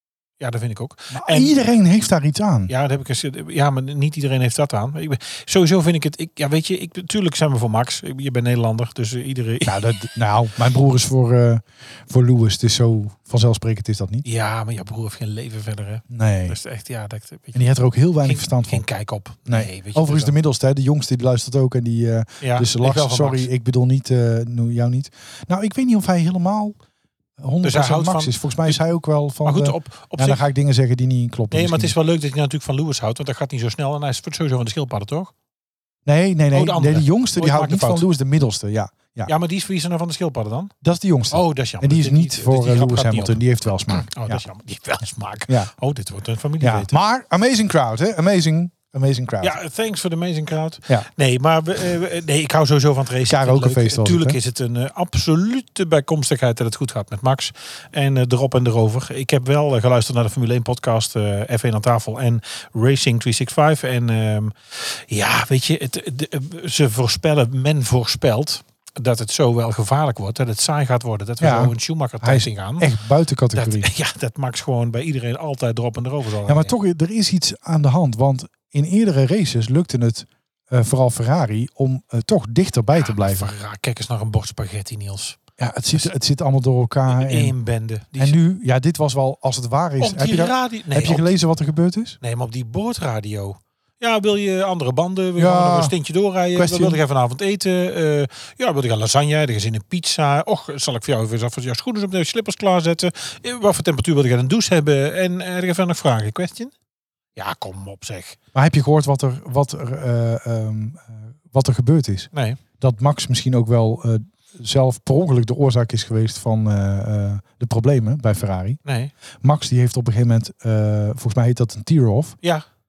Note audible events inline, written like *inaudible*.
Ja, dat vind ik ook. Maar en- iedereen heeft daar iets aan. Ja, dat heb ik eens, ja, maar niet iedereen heeft dat aan. Ik ben, sowieso vind ik het. Ik, ja, weet je, ik, natuurlijk zijn we voor Max. Ik- Je bent Nederlander, dus eh, iedereen. Nou, dat, nou, mijn broer is voor, eh voor Louis. Dus zo vanzelfsprekend is dat *laughs* niet. Ja, maar jouw broer heeft geen leven verder. Hè. Nee. Dat is Dus echt, ja, dat weet je, En die heeft er ook heel weinig geen, verstand van. geen kijk op. Nee. weet je, Overigens de dus middelste, hè, de jongste, die luistert ook. En die, eh, dat- ja, dus ze ik wel lacht, van sorry, Max. ik bedoel niet, eh, no- jou niet. Nou, ik weet niet of hij helemaal 100% Dus hij houdt max van- is. Volgens mij is hij ook wel van... Maar goed, de- op, op eh, ja, dan zich. ga ik dingen zeggen die niet kloppen. Nee, maar het is misschien. wel leuk dat je nou natuurlijk van Lewis houdt, want dat gaat niet zo snel. En hij is sowieso van de schildpadden, toch? Nee, nee, nee. Oh, de nee andere. de jongste Oh, die ik houdt maak niet de van fout. Louis, de middelste. Ja, ja. Ja, maar die is, wie is er nou van de schildpadden dan? dat is de jongste. Oh, dat is jammer. en die is Dus niet dus voor die eh, grap gaat Lewis niet Hamilton. op. Die heeft wel smaak. Oh, ja. dat is jammer. Die heeft wel smaak. Ja. Oh, dit wordt een Ja. familieweten. Maar amazing crowd, hè? Amazing, amazing crowd. Ja, thanks voor de amazing crowd. Ja. Nee, maar we, eh, we- nee, ik hou sowieso van het racen. Karaoke Ik vind het leuk. feest was het, Tuurlijk hè? is het een eh, absolute bijkomstigheid dat het goed gaat met Max. En eh, erop en erover. Ik heb wel eh, geluisterd naar de Formule 1 podcast eh, F1 aan tafel en Racing 365. En ehm, ja, weet je, het, de- eh, ze voorspellen, men voorspelt dat het zo wel gevaarlijk wordt. Dat het saai gaat worden. Dat we Ja. zo een Schumacher Hij is tijd gaan. Echt buiten categorie. Dat, *laughs* ja, dat Max gewoon bij iedereen altijd erop en erover zal Ja, maar rijden. toch, er is iets aan de hand. Want in eerdere races lukte het eh, vooral Ferrari om eh, toch dichterbij te Ja, Dus blijven. maar verra- Kijk eens naar een bord spaghetti, Niels. Ja, het zit, het zit allemaal door elkaar. Ah, En, Eén bende. Die en nu, ja, dit was wel, als het waar is. op heb, die je daar- radio. Nee, heb je op- gelezen wat er gebeurd is? nee, maar op die boordradio. Ja, wil je andere banden? Wil je Ja. gewoon nog een stintje doorrijden? Question. Wil je gaan vanavond eten? Eh, ja, wil je gaan lasagne? Heb je zin in pizza? Och, zal ik voor jou even eens af jouw schoenen op de slippers klaarzetten? Eh, Wat voor temperatuur wil je gaan een douche hebben? En eh, heb je verder nog vragen? Question? Ja, kom op zeg. Maar heb je gehoord wat er, wat er, eh, ehm, eh, wat er gebeurd is? Nee. Dat Max misschien ook wel eh, zelf per ongeluk de oorzaak is geweest van eh, eh, de problemen bij Ferrari. Nee. Max die heeft op een gegeven moment, eh, volgens mij heet dat een tear-off, Ja,